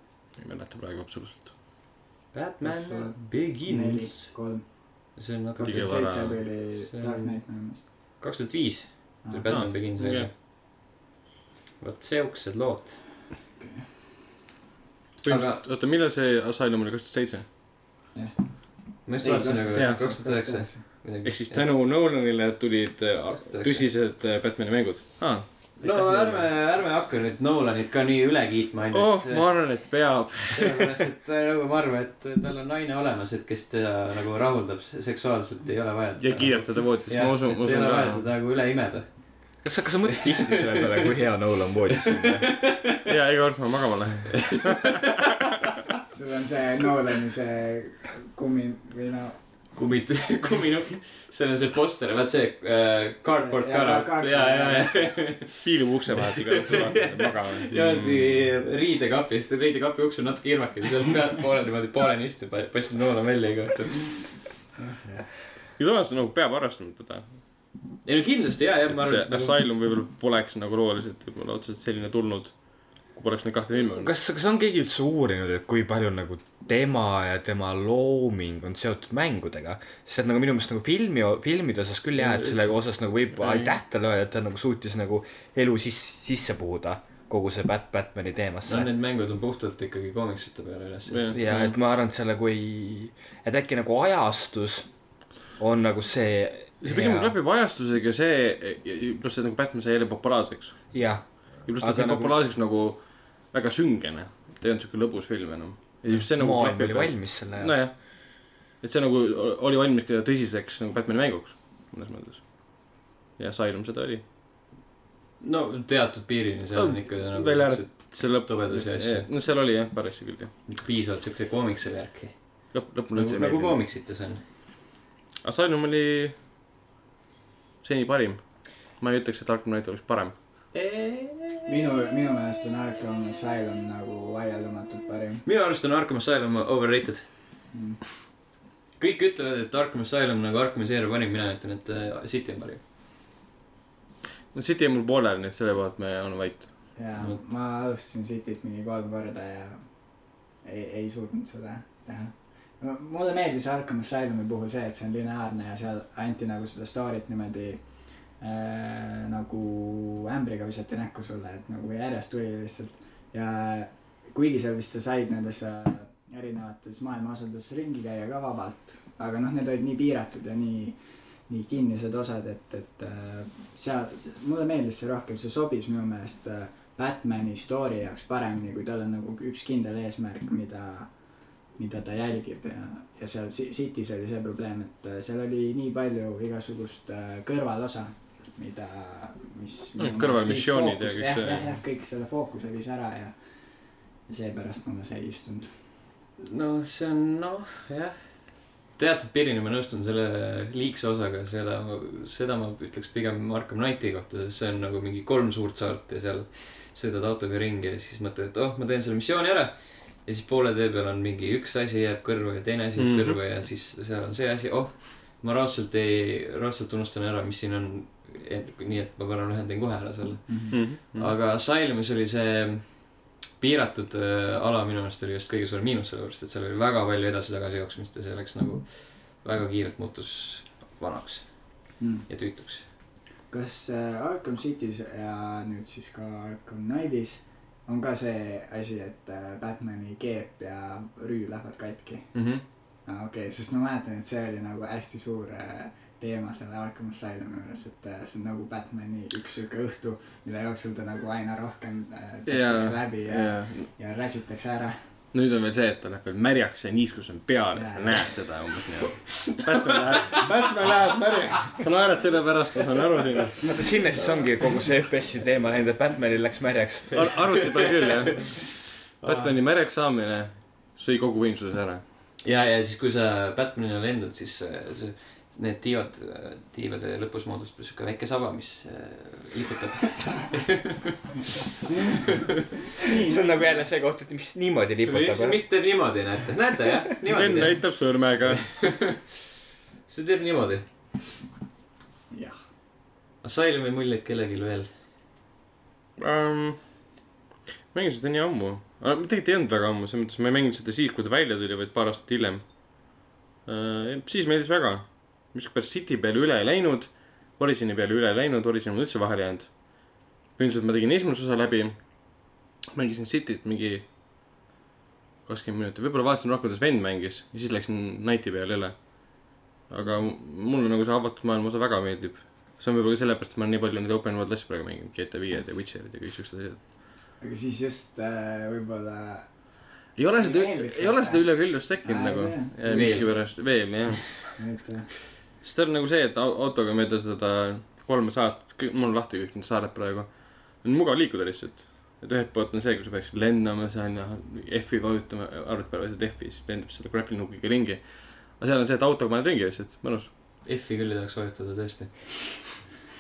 ei mäleta praegu absoluutselt . Batman Kas- neli Begins ., kolm , see on kaks natuke Kõige tuhat vara- seitse tuli see on- Dark Knight minu meelest . kaks tuhat viis tuli Ah. Batman Ah, Begins jah. välja . vot siuksed lood . põhimõtteliselt , oota , millal see Asylum oli , kaks tuhat seitse ? ma just Ei, vaatasin kaks- nagu jah, kaks tuhat üheksa . ehk siis tänu Nolanile tulid eh, Kaks tuhat üheksa. tõsised eh, Batmani mängud ah, . no ärme , ärme hakka nüüd Nolanit ka nii üle kiitma oh , ma ainult . arvan , et peab . sellepärast , et ta- nagu ma arvan , et tal on naine olemas , et kes teda nagu rahuldab se- seksuaalselt , ei ole vaja . ja kiidab teda voodis , jah , ma usun , ma et ei usun ole vaja ka . teda nagu üle imeda . kas sa , kas sa mõtled tihti selle peale , kui hea Nolan voodis on või ? ja iga kord ma magama lähen . sul on see Nolani see kummi või no . kummid , kumminukk , seal on see poster , vaat see äh, cardboard See- jaa, cutout cardboard, ja , ja , ja , piilub ukse vahelt iga õhtu vaatan , magan . niimoodi riidekapist , riidekapi uks on natuke irvakene , seal pealt poole niimoodi pooleni istub , paistab noola välja iga õhtu . ja samas nagu peab arvestama teda . ei no kindlasti ja , ja et ma see arvan , et nagu, Asylum võib-olla poleks nagu looliselt võib-olla otseselt selline tulnud , kui poleks neid kahte filmi olnud . kas , kas on keegi üldse uurinud , et kui palju nagu tema ja tema looming on seotud mängudega ? sest et nagu minu meelest nagu filmi , filmide osas küll jah , et selle osas nagu võib Ei. aitäh talle öelda , et ta nagu suutis nagu elu sisse , sisse puhuda kogu see Bat- , Batmani teemasse no . need mängud on puhtalt ikkagi koomiksite peale üles Jah. ehitatud. ja et ma arvan , et selle kui , et äkki nagu ajastus on nagu see . see pigem klapib ajastusega ja see , pluss see nagu Batman sai jälle populaarseks . jah , ja pluss ta Aga sai nagu- populaarseks nagu väga süngene . ta ei olnud siuke lõbus film enam . ja just see nagu maailm oli klapib . valmis selle jaoks . nojah , et see nagu o- oli valmis ka tõsiseks nagu Batmani mänguks , mõnes mõttes . ja Asylum seda oli . no teatud piirini seal on No, ikka nagu välja siuksed see lõpp . Tobedas ja asju. no seal oli jah , paar asja küll jah . piisavalt siukse koomikse värki . lõpp , lõpp mulle nagu üldse ei nagu meeldinud . koomiksites on . Asylum oli seni parim . ma ei ütleks , et Arkham Knight oleks parem . minu , minu meelest on Arkham Asylum nagu vaieldamatult parim . minu arust on Arkham Asylum overrated Mm. . kõik ütlevad , et Arkham Asylum nagu Arkham'i seeria parim , mina ütlen , et äh, City on parim . no City on mul pooleli , nii et selle kohalt me oleme vait . ja Vot. ma alustasin Cityt mingi kolm korda ja ei , ei suutnud seda teha . mulle meeldis Arkham Asylumi puhul see , et see on lineaarne ja seal anti nagu seda story't niimoodi äh, nagu ämbriga visati näkku sulle , et nagu järjest tuli lihtsalt ja kuigi seal vist sa said nendes äh, erinevates maailma osades ringi käia ka vabalt , aga noh , need olid nii piiratud ja nii , nii kinnised osad , et , et äh, seal , mulle meeldis see rohkem , see sobis minu meelest äh, Batman'i story jaoks paremini , kui tal on nagu üks kindel eesmärk , mida , mida ta jälgib ja , ja seal Ci- City's oli see probleem , et äh, seal oli nii palju igasugust äh, kõrvalosa , mida , mis . No, Mm, kõrvalmissioonid ja kõik kõik see. see . jah , jah , kõik selle fookuse viis ära ja ja seepärast mulle see ei istunud . no see on noh , jah . teatud piirini ma nõustun selle liigse osaga , seda , seda ma ütleks pigem Arkham Knighti kohta , sest see on nagu mingi kolm suurt saart ja seal sõidad autoga ringi ja siis mõtled , et oh , ma teen selle missiooni ära . ja siis poole tee peal on mingi üks asi jääb kõrva ja teine asi jääb mm Mhm. -hmm. kõrva ja siis seal on see asi , oh , ma raudselt ei , raudselt unustan ära , mis siin on . nii et ma parem lähen teen kohe ära selle . Mhm. Mhm. aga Asylumis oli see piiratud äh, ala minu meelest oli just kõige suurem miinus , sellepärast et seal oli väga palju edasi-tagasi jooksmist ja see läks nagu väga kiirelt muutus vanaks Mm. ja tüütuks . kas äh, Arkham City's ja nüüd siis ka Arkham Knightis on ka see asi , et äh, Batman'i keep ja rüü lähevad katki ? Mhm. okei okay, , sest ma mäletan , et see oli nagu hästi suur äh, teema selle Arkham Asylumi juures , et äh, see on nagu Batman'i üks sihuke õhtu , mille jooksul ta nagu aina rohkem äh, tõstetakse Jaa, yeah, läbi ja yeah. , ja ja räsitakse ära . nüüd on veel see , et ta läheb veel märjaks ja niiskus on peal ja sa Jaa. näed seda umbes nii-öelda . Batman läheb , Batman läheb märjaks . sa naerad selle pärast , ma saan aru sinust . no aga sinna siis ongi kogu see FPS-i teema läinud , et Batmanil läks märjaks . arvuti peal küll jah . Batmani märjaks saamine sõi kogu võimsuse ära . ja , ja siis , kui sa Batmanile lendad , siis see, see , need tiivad , tiivade lõpus moodustub sihuke väike saba , mis äh, liputab . see on nagu jälle see koht , et mis niimoodi liputab . mis teeb niimoodi , näete , näete jah , Sten niimoodi teeb , näitab sõrmega . see teeb niimoodi . jah , Asylumi muljeid kellelgi veel ? mängisin Ähm, seda nii ammu , tegelikult ei olnud väga ammu , selles mõttes ma ei mänginud seda siis , kui ta välja tuli , vaid paar aastat hiljem . siis meeldis väga , miskipärast City peale üle ei läinud , Origin'i peale üle ei läinud , Origin on üldse vahele jäänud . põhimõtteliselt ma tegin esimese osa läbi , mängisin Cityt mingi kakskümmend minutit , võib-olla vaatasin rohkem , kuidas vend mängis ja siis läksin Nighti peale üle . aga m- mulle nagu see avatud maailma osa väga meeldib . see on võib-olla sellepärast , et ma olen nii palju neid open world asju praegu mänginud , GTA viied ja Witcherid ja kõik siuksed asjad . aga siis just äh, võib-olla ei ole seda Ei , meeldiks ei ole väga. seda üleküllust tekkinud Aa, nagu jah. eh, miskipärast veel jah . et äh, sest ta on nagu see , et au- autoga mööda seda kolme saart , mul on lahti kõik need saared praegu . on mugav liikuda lihtsalt . et ühelt poolt on see , kui sa peaksid lendama seal ja F-i vajutama , arvutipäevaselt F-i , siis lendab selle grappling-hookiga ringi . aga seal on see , et autoga paned ringi lihtsalt , mõnus . F-i küll ei tahaks vajutada tõesti .